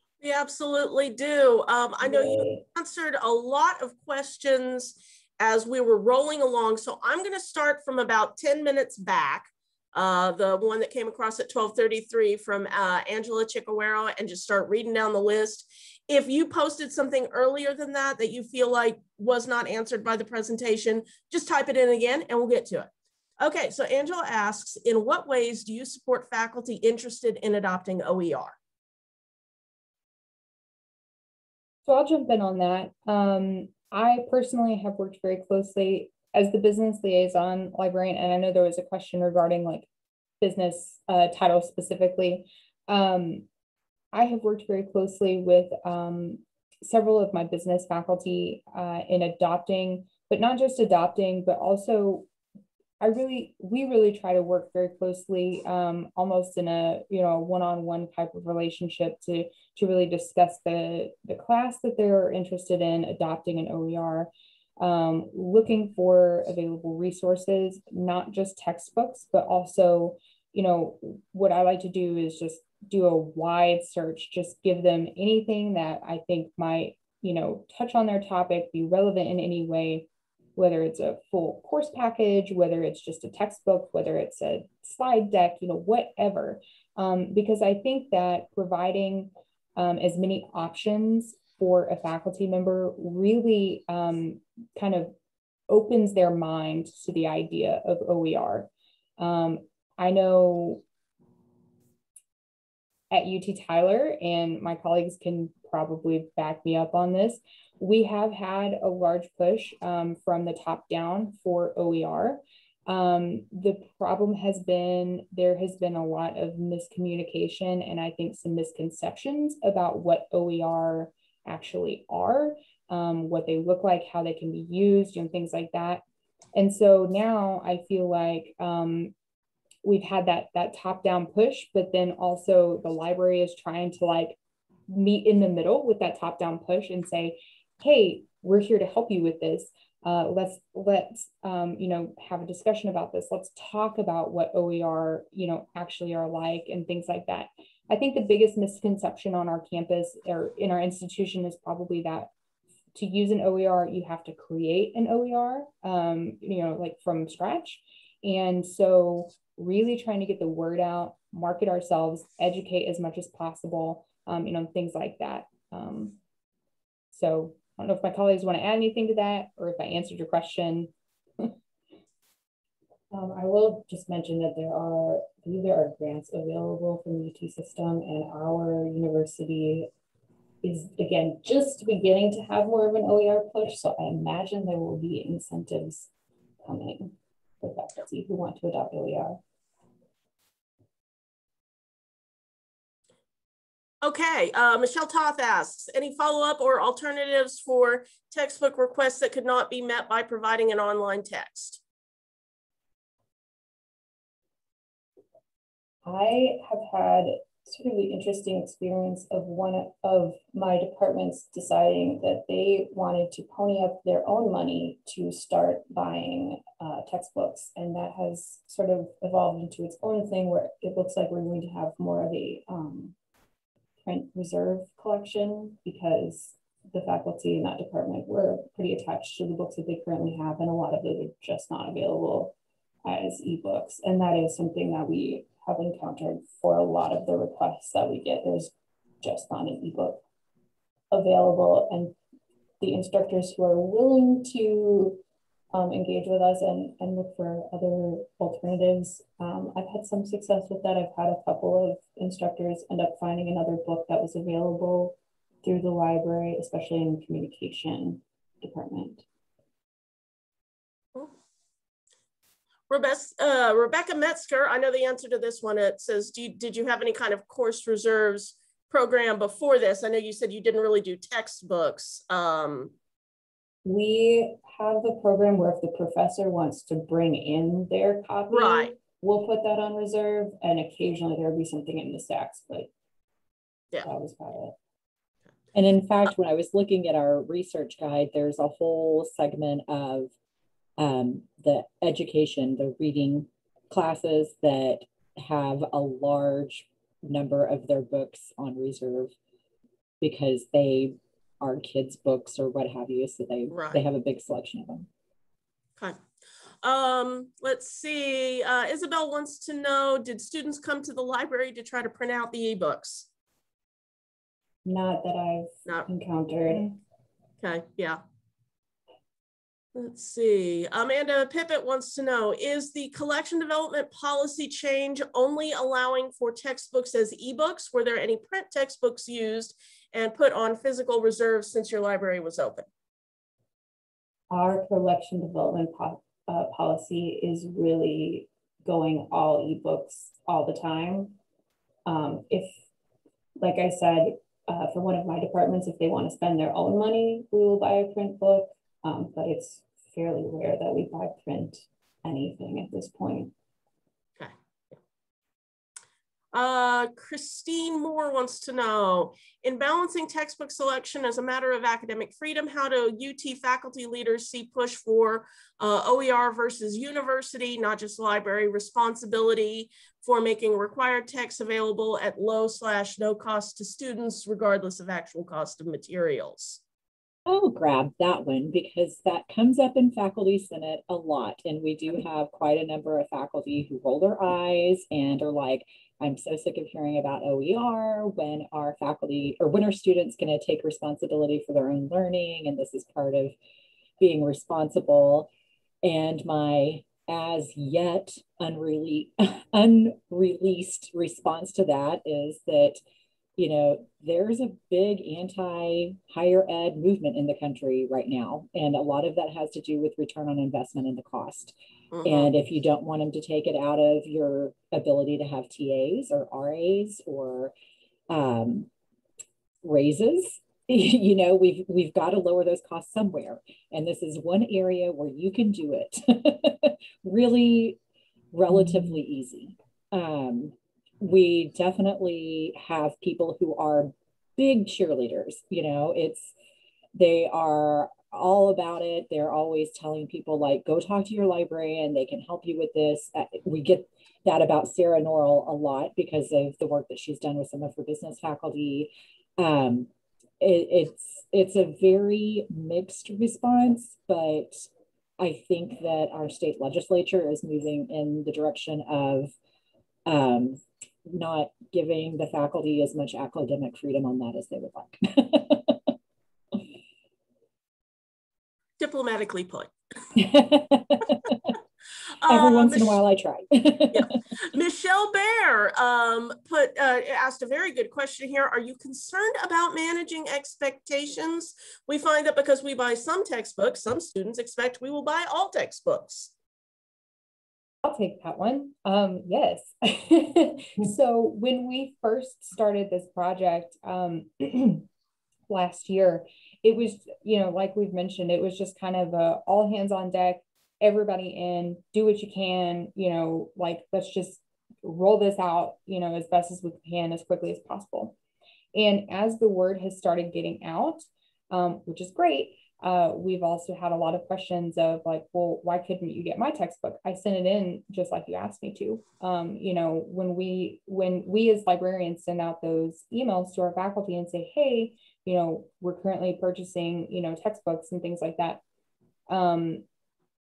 We absolutely do. Um, I know you answered a lot of questions as we were rolling along. So I'm going to start from about 10 minutes back. Uh, the one that came across at 1233 from uh, Angela Chickawero and just start reading down the list if you posted something earlier than that that you feel like was not answered by the presentation, just type it in again and we'll get to it. Okay, so Angela asks, in what ways do you support faculty interested in adopting OER? So I'll jump in on that. Um, I personally have worked very closely as the business liaison librarian, and I know there was a question regarding like business uh, title specifically. Um, I have worked very closely with um, several of my business faculty uh, in adopting, but not just adopting, but also I really, we really try to work very closely, um, almost in a you know one-on-one type of relationship to to really discuss the the class that they're interested in adopting an OER, um, looking for available resources, not just textbooks, but also you know what I like to do is just do a wide search, just give them anything that I think might, you know, touch on their topic, be relevant in any way, whether it's a full course package, whether it's just a textbook, whether it's a slide deck, you know, whatever. Um, because I think that providing um, as many options for a faculty member really um, kind of opens their mind to the idea of OER. Um, I know at UT Tyler, and my colleagues can probably back me up on this, we have had a large push um, from the top down for OER. Um, the problem has been there has been a lot of miscommunication and I think some misconceptions about what OER actually are, um, what they look like, how they can be used, and things like that. And so now I feel like um, we've had that that top down push, but then also the library is trying to like meet in the middle with that top down push and say, hey, we're here to help you with this. Uh, let's let's um, you know have a discussion about this. Let's talk about what OER you know actually are like and things like that. I think the biggest misconception on our campus or in our institution is probably that to use an OER, you have to create an OER, um, you know, like from scratch. And so, really trying to get the word out, market ourselves, educate as much as possible, um, you know, things like that. Um, so, I don't know if my colleagues want to add anything to that or if I answered your question. Um, I will just mention that there are, I believe there are grants available from the UT system and our university is again just beginning to have more of an OER push. So I imagine there will be incentives coming for faculty who want to adopt OER. Okay, uh, Michelle Toth asks, any follow-up or alternatives for textbook requests that could not be met by providing an online text? I have had sort of the interesting experience of one of my departments deciding that they wanted to pony up their own money to start buying uh, textbooks. And that has sort of evolved into its own thing where it looks like we're going to have more of a um, print reserve collection because the faculty in that department were pretty attached to the books that they currently have, and a lot of those are just not available as ebooks. And that is something that we have encountered for a lot of the requests that we get. There's just not an ebook available, and the instructors who are willing to um, engage with us and, and look for other alternatives. Um, I've had some success with that. I've had a couple of instructors end up finding another book that was available through the library, especially in the communication department. Rebecca, uh, Rebecca Metzger, I know the answer to this one. It says, you, did you have any kind of course reserves program before this? I know you said you didn't really do textbooks. Um, we have the program where if the professor wants to bring in their copy, right. we'll put that on reserve. And occasionally there'll be something in the stacks, but yeah, that was about it. And in fact, when I was looking at our research guide, there's a whole segment of um, the education, the reading classes that have a large number of their books on reserve because they are kids' books or what have you. So they right. they have a big selection of them. Okay. Um, let's see. Uh, Isabel wants to know: Did students come to the library to try to print out the ebooks? Not that I've Not encountered. Okay. Yeah. Let's see. Amanda Pippett wants to know, is the collection development policy change only allowing for textbooks as ebooks? Were there any print textbooks used and put on physical reserves since your library was open? Our collection development po uh, policy is really going all ebooks all the time. Um, if, like I said, uh, for one of my departments, if they want to spend their own money, we will buy a print book. Um, but it's fairly rare that we buy print anything at this point. Okay. Uh, Christine Moore wants to know, in balancing textbook selection as a matter of academic freedom, how do UT faculty leaders see push for uh, OER versus university, not just library, responsibility for making required texts available at low slash no cost to students, regardless of actual cost of materials? I'll grab that one because that comes up in faculty senate a lot. And we do have quite a number of faculty who roll their eyes and are like, I'm so sick of hearing about OER when our faculty or when our students going to take responsibility for their own learning. And this is part of being responsible. And my as yet unrele- unreleased response to that is that you know, there's a big anti higher ed movement in the country right now. And a lot of that has to do with return on investment and the cost. Mm-hmm. And if you don't want them to take it out of your ability to have TAs or RAs or um, raises, you know, we've we've got to lower those costs somewhere. And this is one area where you can do it really relatively easy. Um, we definitely have people who are big cheerleaders, you know, it's they are all about it. They're always telling people like, go talk to your librarian. They can help you with this. Uh, we get that about Sarah Norrell a lot because of the work that she's done with some of her business faculty. Um, it, it's it's a very mixed response, but I think that our state legislature is moving in the direction of um, not giving the faculty as much academic freedom on that as they would like. Diplomatically put. Every uh, once in a while, I try. yeah. Michelle Bear um, put uh, asked a very good question here. Are you concerned about managing expectations? We find that because we buy some textbooks, some students expect we will buy all textbooks. I'll take that one. Um, yes. so when we first started this project um, last year, it was, you know, like we've mentioned, it was just kind of a all hands on deck everybody in, do what you can, you know, like let's just roll this out, you know, as best as we can as quickly as possible. And as the word has started getting out, um, which is great, uh, we've also had a lot of questions of like, well, why couldn't you get my textbook? I sent it in just like you asked me to. Um, you know, when we when we as librarians send out those emails to our faculty and say, hey, you know, we're currently purchasing, you know, textbooks and things like that. Um,